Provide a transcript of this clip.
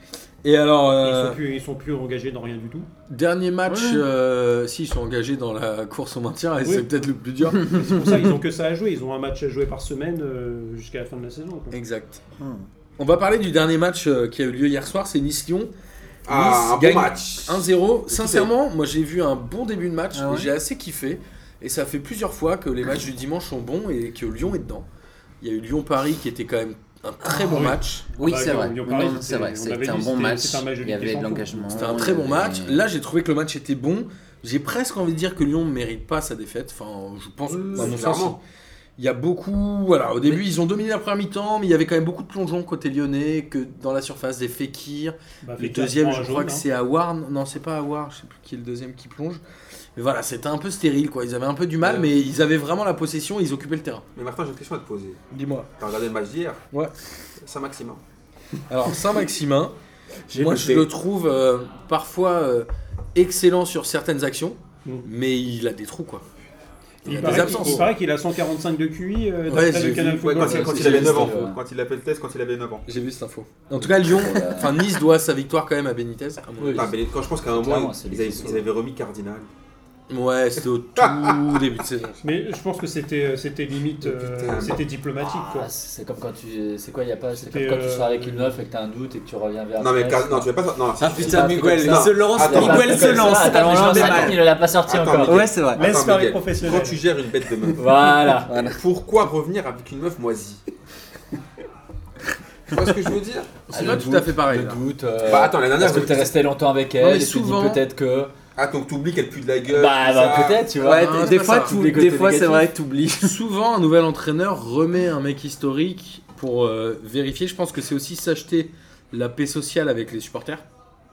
Et alors, Ils euh, sont, plus, ils sont plus engagés dans rien du tout. dernier match, Ouais. euh, si, ils sont engagés dans la course au maintien et Oui. c'est peut-être le plus dur. C'est pour ça qu'ils ont que ça à jouer. Ils ont un match à jouer par semaine euh, jusqu'à la fin de la saison. quoi. exact. Hmm. On va parler du dernier match euh, qui a eu lieu hier soir, c'est Nice-Lyon. Nice Ah, un gagne bon match. 1-0. Sincèrement, moi j'ai vu un bon début de match Ah ouais Ah. et j'ai assez kiffé. Et ça fait plusieurs fois que les matchs du dimanche sont bons et que Lyon est dedans. Il y a eu Lyon-Paris qui était quand même un Ah très bon oui. match. Oui, Bah, c'est quand vrai. Lyon Non, Paris, non, c'est c'était- vrai. on C'était l'avait un dit, bon c'était- match. c'était un match de Il y Ligue des avait de Champions. l'engagement. C'était un très bon match. Là, j'ai trouvé que le match était bon. J'ai presque envie de dire que Lyon ne mérite pas sa défaite. Enfin, je pense, Euh, à mon sens, clairement. il y a beaucoup. Voilà, au début, ils ont dominé la première mi-temps, mais il y avait quand même beaucoup de plongeons côté lyonnais, que dans la surface des Fekir, Bah, Le Fekir deuxième, prend je un crois jaune, que hein. c'est Awar. Non, c'est pas Awar. Je sais plus qui est le deuxième qui plonge. Mais voilà, c'était un peu stérile, quoi. Ils avaient un peu du mal, Ouais. mais ils avaient vraiment la possession. Ils occupaient le terrain. Mais Martin, j'ai une question à te poser. Dis-moi. T'as regardé le match d'hier hein. Ouais. Saint-Maximin. Alors Saint-Maximin, J'ai moi noté. je le trouve euh, parfois euh, excellent sur certaines actions, Mm. mais il a des trous, quoi. Il, Il a des paraît qu'il- absences. il paraît qu'il a 145 de QI euh, Ouais, d'après j'ai le vu. Canal Ouais, Ouais, Football. quand, ouais, quand c'est il avait juste, 9 ans. euh, Quand il a fait le test, quand il avait 9 ans. J'ai vu cette info. En tout cas, Lyon, enfin Nice doit sa victoire quand même à Benitez. à mon Oui. Ah, mais quand je pense qu'à un Clairement, moment, c'est ils, les avaient, fils. ils avaient remis Cardinal. avis. Ouais, c'était au tout début de saison. Mais je pense que c'était c'était limite, Oh, euh, Putain. c'était diplomatique quoi. Ah, c'est comme quand tu, c'est quoi, y a pas, c'est C'était, comme quand tu euh, sors avec une meuf et que t'as un doute et que tu reviens vers. Non, mais elle, Car- Ah, c'est- non, tu vas pas. Non, Ah c'est- putain, Miguel, Non, il se lance. attends, Miguel se Miguel, lance. Ah, t'as Alors, lancé j'en un ai mal. sac, Il l'a pas sorti Attends, encore. Miguel. Ouais, c'est vrai. Laisse Attends, parler Miguel, professionnel. Quand tu gères une bête de meuf, Voilà. Voilà. pourquoi revenir avec une meuf moisie Tu vois ce que je veux dire C'est Ah, pas le tout doute, à fait pareil, Le là. doute. euh, Bah, attends, la dernière, Parce que je- t'es resté longtemps avec elle. mais et tu te dis souvent- peut-être que. Ah, donc t'oublies qu'elle pue de la gueule. Bah, tout bah, ça. peut-être, tu vois. Ouais, non, des- c'est des pas fois, ça. tu- Les côtés des fois, c'est négatifs. vrai que t'oublies. Souvent, un nouvel entraîneur remet un mec historique pour euh, vérifier. Je pense que c'est aussi s'acheter la paix sociale avec les supporters